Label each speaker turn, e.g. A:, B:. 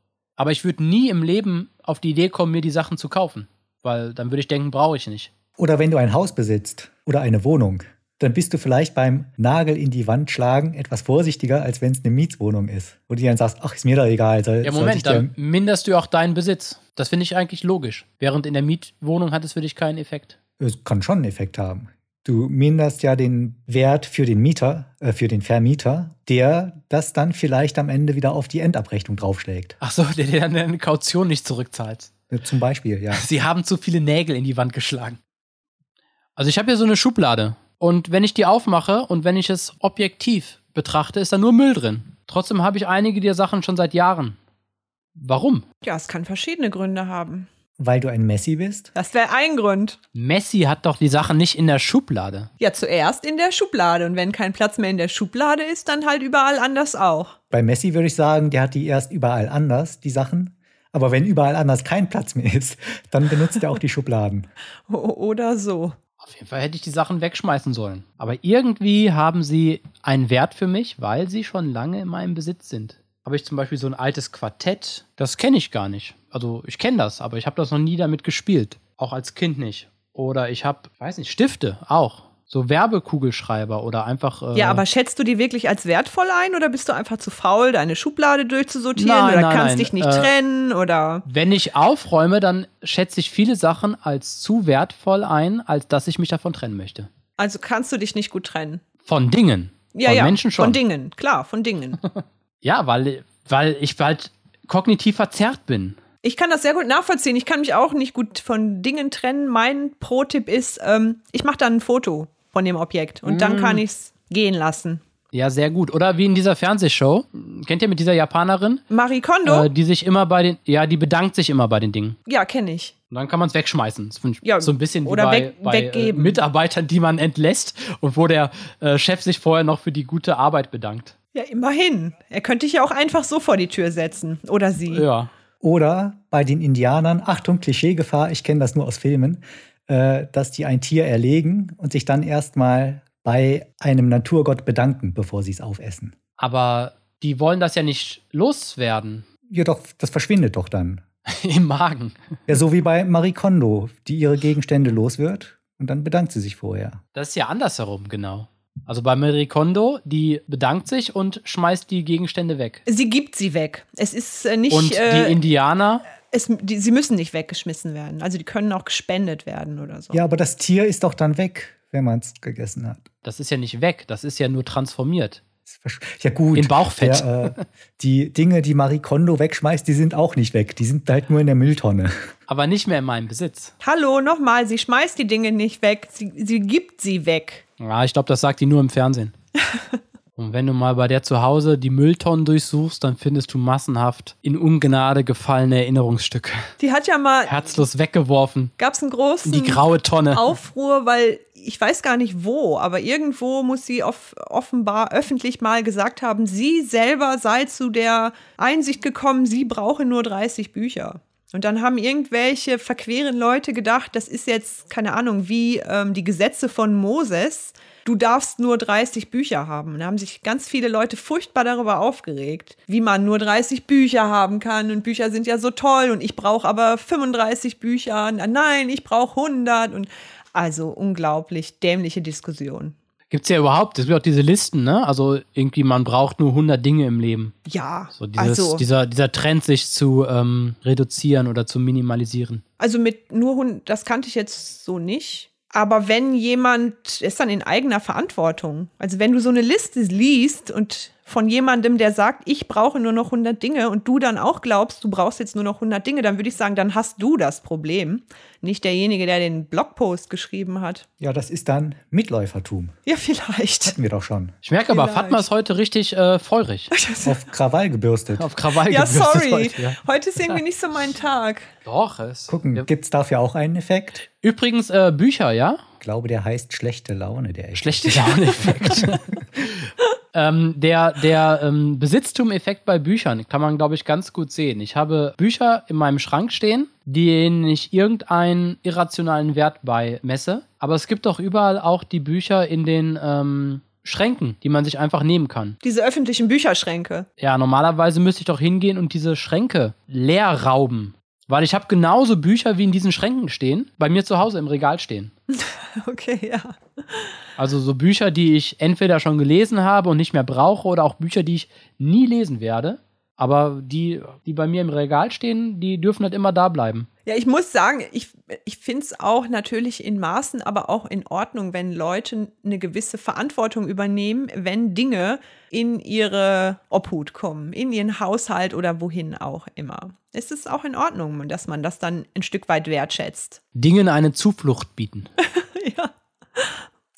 A: Aber ich würde nie im Leben auf die Idee kommen, mir die Sachen zu kaufen, weil dann würde ich denken, brauche ich nicht.
B: Oder wenn du ein Haus besitzt oder eine Wohnung, dann bist du vielleicht beim Nagel in die Wand schlagen etwas vorsichtiger, als wenn es eine Mietswohnung ist. Wo du dann sagst, ach, ist mir doch egal. Soll,
A: Ja,
B: soll sich
A: Moment,
B: der-
A: dann minderst du auch deinen Besitz. Das finde ich eigentlich logisch. Während in der Mietwohnung hat es für dich keinen Effekt.
B: es kann schon einen Effekt haben. Du minderst ja den Wert für den Mieter, äh, für den Vermieter, der das dann vielleicht am Ende wieder auf die Endabrechnung draufschlägt.
A: Ach so, der dir dann deine Kaution nicht zurückzahlt.
B: Äh, Zum Beispiel, ja.
A: Sie haben zu viele Nägel in die Wand geschlagen. Also ich habe hier so eine Schublade. Und wenn ich die aufmache und wenn ich es objektiv betrachte, ist da nur Müll drin. Trotzdem habe ich einige der Sachen schon seit Jahren. Warum?
C: Ja, es kann verschiedene Gründe haben.
B: Weil du ein Messi bist?
C: Das wäre ein Grund.
A: Messi hat doch die Sachen nicht in der Schublade.
C: Ja, zuerst in der Schublade. Und wenn kein Platz mehr in der Schublade ist, dann halt überall anders auch.
B: Bei Messi würde ich sagen, der hat die erst überall anders, die Sachen. Aber wenn überall anders kein Platz mehr ist, dann benutzt er auch die Schubladen.
C: O oder so.
A: Auf jeden Fall hätte ich die Sachen wegschmeißen sollen. Aber irgendwie haben sie einen Wert für mich, weil sie schon lange in meinem Besitz sind. Habe ich zum Beispiel so ein altes Quartett, das kenne ich gar nicht. Also ich kenne das, aber ich habe das noch nie damit gespielt. Auch als Kind nicht. Oder ich habe, ich weiß nicht, Stifte auch. So Werbekugelschreiber oder einfach. Äh,
C: Ja, aber schätzt du die wirklich als wertvoll ein oder bist du einfach zu faul, deine Schublade durchzusortieren
A: Nein,
C: oder
A: nein,
C: kannst
A: nein,
C: dich nicht
A: äh,
C: trennen oder
A: Wenn ich aufräume, dann schätze ich viele Sachen als zu wertvoll ein, als dass ich mich davon trennen möchte.
C: also kannst du dich nicht gut trennen?
A: Von Dingen.
C: Ja,
A: von
C: ja,
A: Menschen schon.
C: von Dingen, klar, von Dingen.
A: Ja, weil, weil ich halt kognitiv verzerrt bin.
C: Ich kann das sehr gut nachvollziehen. Ich kann mich auch nicht gut von Dingen trennen. Mein Pro-Tipp ist, ähm, ich mache dann ein Foto von dem Objekt und
A: Mm.
C: dann kann ich es gehen lassen.
A: Ja, sehr gut. Oder wie in dieser Fernsehshow. Kennt ihr mit dieser Japanerin?
C: Marie Kondo,
A: Äh, die sich immer bei den, ja, die bedankt sich immer bei den Dingen.
C: ja, kenne ich.
A: Und dann kann man es wegschmeißen. Das find ich
C: Ja,
A: so ein bisschen wie
C: oder
A: bei,
C: weg-
A: bei äh,
C: weggeben.
A: Mitarbeitern, die man entlässt und wo der äh, Chef sich vorher noch für die gute Arbeit bedankt.
C: Ja, immerhin. Er könnte dich ja auch einfach so vor die Tür setzen. Oder sie.
A: Ja.
B: Oder bei den Indianern, Achtung, Klischeegefahr, ich kenne das nur aus Filmen, äh, dass die ein Tier erlegen und sich dann erstmal bei einem Naturgott bedanken, bevor sie es aufessen.
A: Aber die wollen das ja nicht loswerden
B: Jedoch, das verschwindet doch dann.
A: im Magen.
B: Ja, so wie bei Marie Kondo, die ihre Gegenstände los wird und dann bedankt sie sich vorher.
A: Das ist ja andersherum, genau. Also bei Marie Kondo, die bedankt sich und schmeißt die Gegenstände weg.
C: Sie gibt sie weg. Es ist äh, nicht.
A: und die
C: äh,
A: Indianer,
C: es, die, sie müssen nicht weggeschmissen werden. Also die können auch gespendet werden oder so.
B: Ja, aber das Tier ist doch dann weg, wenn man es gegessen hat.
A: das ist ja nicht weg, das ist ja nur transformiert.
B: Ist versch- Ja, gut.
A: In Bauchfett.
B: Ja, äh, die Dinge, die Marie Kondo wegschmeißt, die sind auch nicht weg. Die sind halt nur in der Mülltonne.
A: Aber nicht mehr in meinem Besitz.
C: Hallo, nochmal, sie schmeißt die Dinge nicht weg. Sie, sie gibt sie weg.
A: Ja, ich glaube, das sagt die nur im Fernsehen. Und wenn du mal bei der zu Hause die Mülltonnen durchsuchst, dann findest du massenhaft in Ungnade gefallene Erinnerungsstücke.
C: Die hat ja mal.
A: Herzlos weggeworfen
C: Gab es einen
A: in
C: großen.
A: die graue ne? Tonne.
C: Aufruhr, weil ich weiß gar nicht wo, aber irgendwo muss sie off offenbar öffentlich mal gesagt haben, sie selber sei zu der Einsicht gekommen, sie brauche nur 30 Bücher. Und dann haben irgendwelche verqueren Leute gedacht, das ist jetzt, keine Ahnung, wie ähm, die Gesetze von Moses. Du darfst nur 30 Bücher haben. Und Da haben sich ganz viele Leute furchtbar darüber aufgeregt, wie man nur 30 Bücher haben kann. Und Bücher sind ja so toll und ich brauche aber 35 Bücher. Na, nein, ich brauche 100. Und also unglaublich dämliche Diskussion.
A: Gibt's ja überhaupt, es gibt auch diese Listen, ne? Also irgendwie, man braucht nur 100 Dinge im Leben.
C: Ja,
A: So dieses,
C: also,
A: dieser, dieser Trend, sich zu ähm, reduzieren oder zu minimalisieren.
C: also mit nur 100, das kannte ich jetzt so nicht. Aber wenn jemand, ist dann in eigener Verantwortung. Also wenn du so eine Liste liest und von jemandem, der sagt, ich brauche nur noch 100 Dinge und du dann auch glaubst, du brauchst jetzt nur noch 100 Dinge, dann würde ich sagen, dann hast du das Problem. Nicht derjenige, der den Blogpost geschrieben hat.
B: Ja, das ist dann Mitläufertum.
C: Ja, vielleicht.
B: Hatten wir doch schon.
A: Ich merke aber,
C: Vielleicht.
A: Fatma ist heute richtig äh, feurig.
B: Auf Krawall gebürstet.
A: Auf Krawall
C: Ja,
A: gebürstet
C: sorry.
A: heute, ja.
C: Heute ist irgendwie nicht so mein Tag.
A: Doch, es.
B: Gucken,
A: Ja.
B: gibt es dafür auch einen Effekt?
A: Übrigens, äh, Bücher, ja?
B: Ich glaube, der heißt schlechte Laune, der Effekt.
A: Schlechte Laune-Effekt. ähm, der der ähm, Besitztum-Effekt bei Büchern kann man, glaube ich, ganz gut sehen. Ich habe Bücher in meinem Schrank stehen, denen ich irgendeinen irrationalen Wert beimesse. Aber es gibt doch überall auch die Bücher in den ähm, Schränken, die man sich einfach nehmen kann.
C: Diese öffentlichen Bücherschränke.
A: Ja, normalerweise müsste ich doch hingehen und diese Schränke leer rauben. Weil ich habe genauso Bücher, wie in diesen Schränken stehen, bei mir zu Hause im Regal stehen.
C: Okay, ja.
A: Also so Bücher, die ich entweder schon gelesen habe und nicht mehr brauche oder auch Bücher, die ich nie lesen werde. Aber die, die bei mir im Regal stehen, die dürfen halt immer da bleiben.
C: Ja, ich muss sagen, ich, ich finde es auch natürlich in Maßen, aber auch in Ordnung, wenn Leute eine gewisse Verantwortung übernehmen, wenn Dinge in ihre Obhut kommen, in ihren Haushalt oder wohin auch immer. Es ist auch in Ordnung, dass man das dann ein Stück weit wertschätzt.
A: Dingen eine Zuflucht bieten.
C: ja.